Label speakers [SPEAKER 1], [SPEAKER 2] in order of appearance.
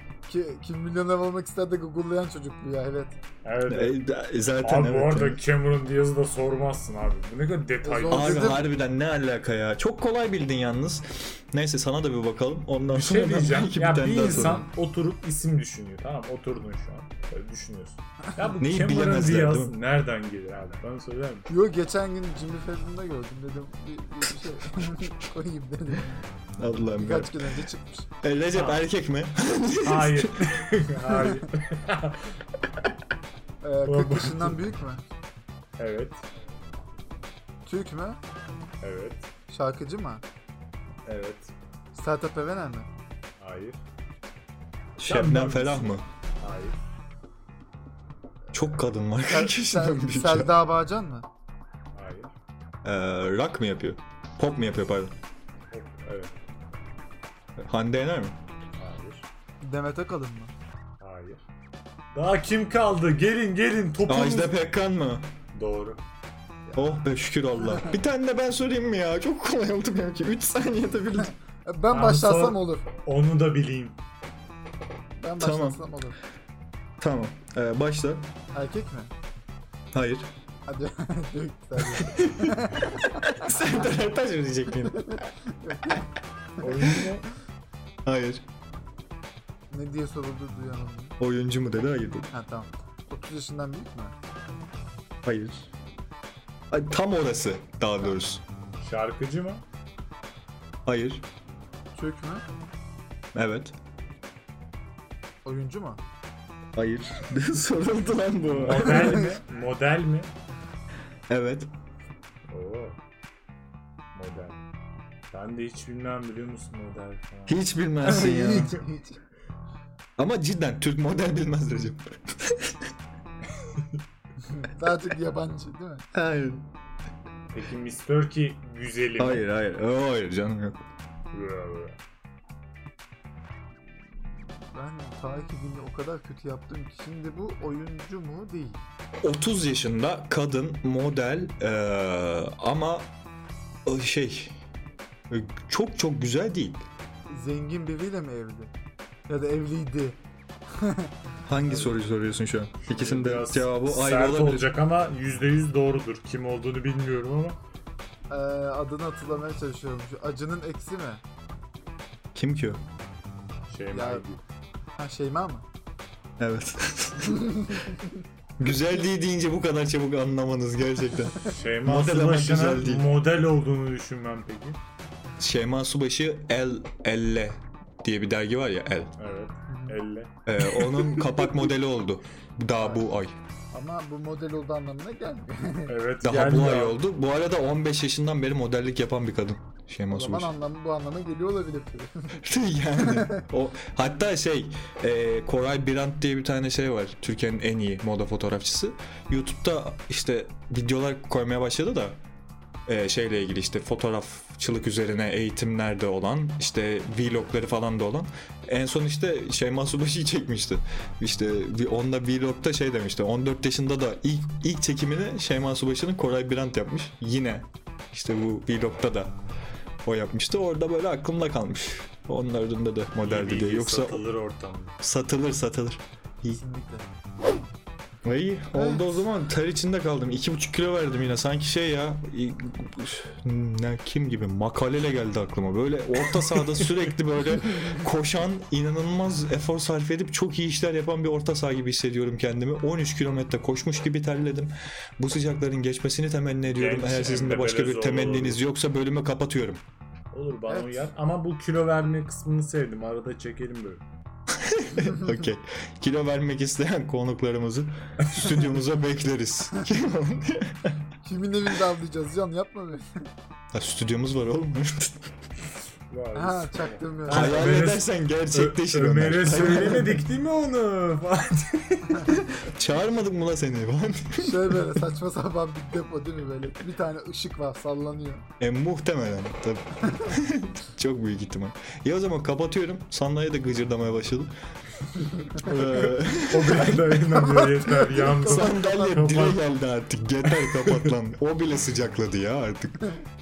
[SPEAKER 1] ki, kim milyoner olmak ister de google'layan çocuk bu ya evet.
[SPEAKER 2] Evet.
[SPEAKER 3] E, Zaten
[SPEAKER 2] Abi bu
[SPEAKER 3] evet
[SPEAKER 2] arada
[SPEAKER 3] yani.
[SPEAKER 2] Cameron Diaz'ı da sormazsın abi. Bu ne kadar detay.
[SPEAKER 1] O zaman-
[SPEAKER 3] Abi
[SPEAKER 1] Dedim-
[SPEAKER 3] harbiden ne alaka ya? Çok kolay bildin yalnız. Neyse sana da bir bakalım. Ondan
[SPEAKER 2] Bir
[SPEAKER 3] sonra
[SPEAKER 2] şey
[SPEAKER 3] ben
[SPEAKER 2] diyeceğim.
[SPEAKER 3] belki
[SPEAKER 2] ya
[SPEAKER 3] tane
[SPEAKER 2] bir
[SPEAKER 3] daha
[SPEAKER 2] insan
[SPEAKER 3] sorarım.
[SPEAKER 2] oturup isim düşünüyor. Tamam oturdun şu an. Böyle düşünüyorsun. Ya bu
[SPEAKER 3] Neyi
[SPEAKER 2] Cameron
[SPEAKER 3] bilemezler, değil
[SPEAKER 2] Diaz nereden gelir abi? Bana söyler misin?
[SPEAKER 1] Yo geçen gün Jimmy Fallon'da gördüm dedim. Bir, bir şey koyayım dedim.
[SPEAKER 3] Allah'ım ya.
[SPEAKER 1] Birkaç gün önce çıkmış.
[SPEAKER 3] E, Recep
[SPEAKER 2] Ha.
[SPEAKER 3] erkek mi?
[SPEAKER 2] Hayır. Hayır.
[SPEAKER 1] Ee,
[SPEAKER 2] Baba.
[SPEAKER 1] 40 yaşından büyük mü?
[SPEAKER 2] Evet.
[SPEAKER 1] Türk mü?
[SPEAKER 2] Evet.
[SPEAKER 1] Şarkıcı mı?
[SPEAKER 2] Evet.
[SPEAKER 1] Sertab Erener mi?
[SPEAKER 2] Hayır.
[SPEAKER 3] Şebnem
[SPEAKER 2] ben-
[SPEAKER 3] Ferah mı?
[SPEAKER 2] Hayır.
[SPEAKER 3] Çok kadın var. Kaç yaşından
[SPEAKER 1] Sen,
[SPEAKER 3] büyük ya.
[SPEAKER 1] Selda Bağcan mı?
[SPEAKER 2] Hayır.
[SPEAKER 3] Ee, rock mı yapıyor? Pop mu yapıyor pardon?
[SPEAKER 2] Evet.
[SPEAKER 3] Hande Yener mi?
[SPEAKER 2] Hayır.
[SPEAKER 1] Demet Akalın mı?
[SPEAKER 2] Hayır. Daha kim kaldı? Gelin gelin topunuz.
[SPEAKER 3] Ajda Pekkan mı?
[SPEAKER 2] Doğru.
[SPEAKER 3] Oh be şükür Allah. Bir tane de ben sorayım mı ya? Çok kolay oldu benimki. 3 saniyede bildim.
[SPEAKER 1] Ee,
[SPEAKER 2] Abi
[SPEAKER 1] Ben başlasam
[SPEAKER 2] sor-
[SPEAKER 1] olur.
[SPEAKER 2] Onu da bileyim.
[SPEAKER 1] Ben
[SPEAKER 3] Tamam.
[SPEAKER 1] başlasam olur.
[SPEAKER 3] tamam. Ee, başla.
[SPEAKER 1] Erkek mi?
[SPEAKER 3] Hayır.
[SPEAKER 1] Hadi. Dur, sen-
[SPEAKER 3] Serdar Ertaş mı diyecek miyim?
[SPEAKER 2] Oyuncu mu?
[SPEAKER 3] Hayır.
[SPEAKER 1] ne diye soruldu duyamadım.
[SPEAKER 3] Oyuncu mu dedi? Hayır dedi.
[SPEAKER 1] Ha tamam. 30 yaşından büyük mü?
[SPEAKER 3] Hayır. Ay, tam orası daha doğrusu.
[SPEAKER 2] Şarkıcı mı?
[SPEAKER 3] Hayır.
[SPEAKER 1] Türk mü?
[SPEAKER 3] Evet.
[SPEAKER 1] Oyuncu mu?
[SPEAKER 3] Hayır. Soruldu lan bu.
[SPEAKER 2] Model mi? Model mi?
[SPEAKER 3] evet.
[SPEAKER 2] Oo. Model. Ben de hiç bilmem biliyor musun model falan.
[SPEAKER 3] Hiç bilmezsin ya.
[SPEAKER 1] Hiç, hiç.
[SPEAKER 3] Ama cidden Türk model bilmez Recep.
[SPEAKER 1] Daha çok yabancı değil mi?
[SPEAKER 3] Hayır.
[SPEAKER 2] Peki Miss Turkey güzeli mi?
[SPEAKER 3] Hayır hayır. Hayır canım yok.
[SPEAKER 1] Ben takibini o kadar kötü yaptım ki şimdi bu oyuncu mu değil.
[SPEAKER 3] 30 yaşında kadın model eee, ama e, şey e, çok çok güzel değil.
[SPEAKER 1] Zengin biriyle mi evli? Ya da evliydi.
[SPEAKER 3] Hangi soruyu soruyorsun şu an? İkisinin de
[SPEAKER 2] Biraz
[SPEAKER 3] cevabı ayrı
[SPEAKER 2] sert
[SPEAKER 3] olabilir.
[SPEAKER 2] olacak ama %100 doğrudur. Kim olduğunu bilmiyorum ama.
[SPEAKER 1] Ee, adını hatırlamaya çalışıyorum. Şu acının eksi mi?
[SPEAKER 3] Kim ki o?
[SPEAKER 2] Şey mi?
[SPEAKER 1] Ya- Ha Şeyma mı?
[SPEAKER 3] Evet. güzel değil deyince bu kadar çabuk anlamanız gerçekten.
[SPEAKER 2] Şeyma
[SPEAKER 3] Model ama güzel değil.
[SPEAKER 2] Subaşı'nın model olduğunu düşünmem peki.
[SPEAKER 3] Şeyma Subaşı El Elle diye bir dergi var ya El.
[SPEAKER 2] Evet. Elle.
[SPEAKER 3] Ee, onun kapak modeli oldu. Daha bu ay.
[SPEAKER 1] Ama bu model olduğu anlamına gelmiyor.
[SPEAKER 2] Evet.
[SPEAKER 3] Daha
[SPEAKER 2] geldi
[SPEAKER 3] bu ay
[SPEAKER 2] abi.
[SPEAKER 3] oldu. Bu arada 15 yaşından beri modellik yapan bir şey? kadın. Şeyma
[SPEAKER 1] o zaman
[SPEAKER 3] Subaşı.
[SPEAKER 1] anlamı bu anlama geliyor olabilir.
[SPEAKER 3] yani o hatta şey e, Koray Birant diye bir tane şey var Türkiye'nin en iyi moda fotoğrafçısı YouTube'da işte videolar koymaya başladı da e, şeyle ilgili işte fotoğrafçılık üzerine eğitimlerde olan işte vlogları falan da olan en son işte Şeyma Subaşı'yı çekmişti işte bir onda vlogta şey demişti 14 yaşında da ilk ilk çekimini Şeyma Subaşı'nın Koray Birant yapmış yine işte bu vlogta da o yapmıştı. Orada böyle aklımda kalmış. Onların da da
[SPEAKER 2] İyi
[SPEAKER 3] modeldi
[SPEAKER 2] bilgi
[SPEAKER 3] diye. Yoksa
[SPEAKER 2] satılır ortamda.
[SPEAKER 3] satılır satılır.
[SPEAKER 1] Kesinlikle.
[SPEAKER 3] İyi oldu o zaman ter içinde kaldım. 2,5 kilo verdim yine. Sanki şey ya üf, ne kim gibi makaleyle geldi aklıma. Böyle orta sahada sürekli böyle koşan, inanılmaz efor sarf edip çok iyi işler yapan bir orta saha gibi hissediyorum kendimi. 13 kilometre koşmuş gibi terledim. Bu sıcakların geçmesini temenni ediyorum.
[SPEAKER 2] Genç
[SPEAKER 3] Eğer sizin de
[SPEAKER 2] Emre
[SPEAKER 3] başka bir
[SPEAKER 2] Belezoğlu
[SPEAKER 3] temenniniz yoksa bölümü kapatıyorum.
[SPEAKER 2] Olur bana
[SPEAKER 1] Evet.
[SPEAKER 2] uyar. Ama bu kilo verme kısmını sevdim. Arada çekelim böyle.
[SPEAKER 3] Okey. Kilo vermek isteyen konuklarımızı stüdyomuza bekleriz.
[SPEAKER 1] Kimin evinde avlayacağız Can yapma be.
[SPEAKER 3] Ha, stüdyomuz var oğlum.
[SPEAKER 2] Vay,
[SPEAKER 1] Ha
[SPEAKER 2] biz-
[SPEAKER 1] çaktırmıyor.
[SPEAKER 2] Ay,
[SPEAKER 3] Hayal
[SPEAKER 2] Ömer'e-
[SPEAKER 3] edersen gerçekleşir
[SPEAKER 2] Ö-
[SPEAKER 3] Ömer.
[SPEAKER 2] Ömer'e söylemedik değil mi onu?
[SPEAKER 3] Çağırmadık mı la seni? falan?
[SPEAKER 1] Şey böyle saçma sapan bir depo değil mi böyle? Bir tane ışık var sallanıyor.
[SPEAKER 3] e, muhtemelen tabii. Çok büyük ihtimal. Ya o zaman kapatıyorum. Sandalye de gıcırdamaya başladı. Ee,
[SPEAKER 2] o kadar da inanıyor yeter yandım.
[SPEAKER 3] Sandalye
[SPEAKER 2] Kapat.
[SPEAKER 3] dile geldi artık. Yeter kapat lan. O bile sıcakladı ya artık.